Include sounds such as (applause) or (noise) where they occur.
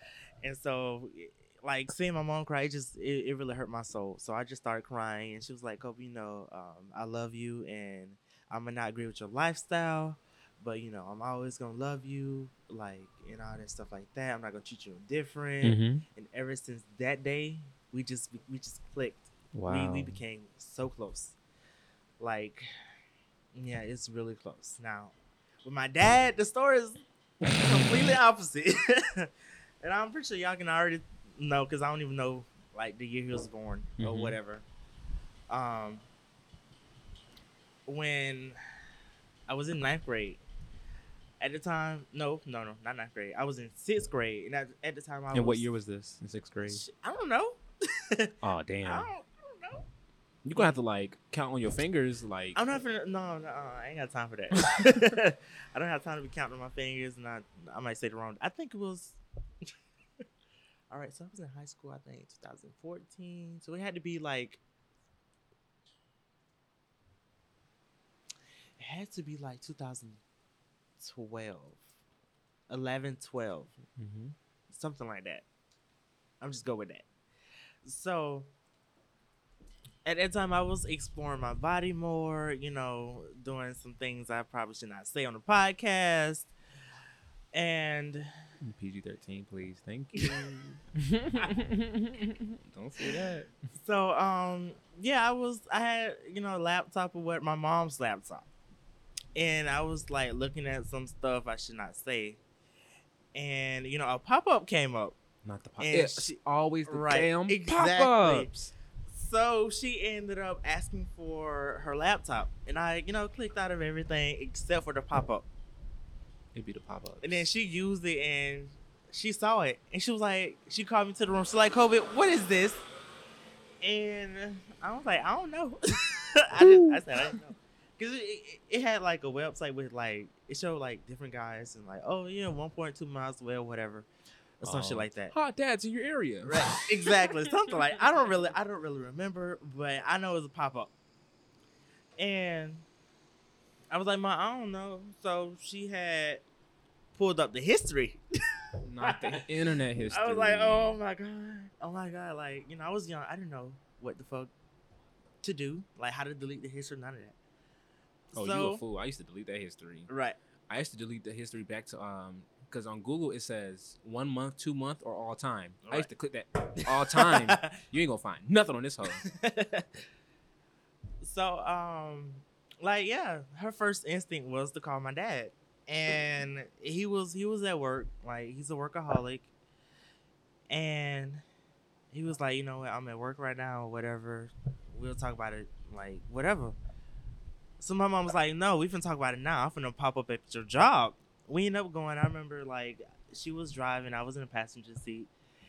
and so like seeing my mom cry, it just it, it really hurt my soul. So I just started crying, and she was like, "Kobe, you know, um, I love you, and I'm gonna not agree with your lifestyle, but you know, I'm always gonna love you, like and all that stuff like that. I'm not gonna treat you different." Mm-hmm. And ever since that day, we just we just clicked. Wow. We we became so close. Like, yeah, it's really close. Now, with my dad, the story is completely (laughs) opposite. (laughs) and I'm pretty sure y'all can already know because I don't even know like the year he was born or Mhm. whatever. Um, when I was in ninth grade, at the time, no, no, no, not ninth grade. I was in sixth grade, and at, at the time I was. and what year was this? In sixth grade. I don't know. (laughs) Oh I damn. don't, I don't know. You're gonna have to like count on your fingers, like. I'm not finna. No, no, uh, I ain't got time for that. (laughs) (laughs) I don't have time to be counting on my fingers, and I, I might say the wrong. I think it was. All right, so I was in high school. I think 2014. So it had to be like. It had to be like 2012, 11, 12 Mhm. something like that. I'm just go with that. So at that time I was exploring my body more, you know, doing some things I probably should not say on the podcast. And PG thirteen, please. Thank you. (laughs) Don't say that. so um yeah, I was I had, you know, a laptop or what my mom's laptop. And I was like looking at some stuff I should not say. And you know, a pop-up came up. Not the pop. It's she- always the Right, damn exactly. pop-ups. So she ended up asking for her laptop, and I, you know, clicked out of everything except for the pop up. It'd be the pop up. And then she used it, and she saw it, and she was like, she called me to the room. She's like, "Kobe, what is this?" And I was like, "I don't know." (laughs) I, just, I said, "I didn't know," because it, it, it had like a website with like it showed like different guys and like, oh yeah, 1.2 miles away or whatever, or some shit Oh. like that. hot dads in your area. Right, (laughs) exactly. Something like I don't really I don't really remember, but I know it was a pop up. And I was like, my I don't know. So she had pulled up the history. Not the (laughs) internet history. I was like, oh my god. Oh my god. Like, you know, I was young. I didn't know what the fuck to do. Like how to delete the history, none of that. Oh, you a fool. I used to delete that history. Right. I used to delete the history back to um because on Google it says one month, two month, or all time. I used to click that all time. (laughs) you ain't gonna find nothing on this hoe. (laughs) so um like yeah her first instinct was to call my dad and he was he was at work like he's a workaholic and he was like you know what i'm at work right now or whatever we'll talk about it like whatever so my mom was like no we can talk about it now i'm gonna pop up at your job we ended up going i remember like she was driving i was in the passenger seat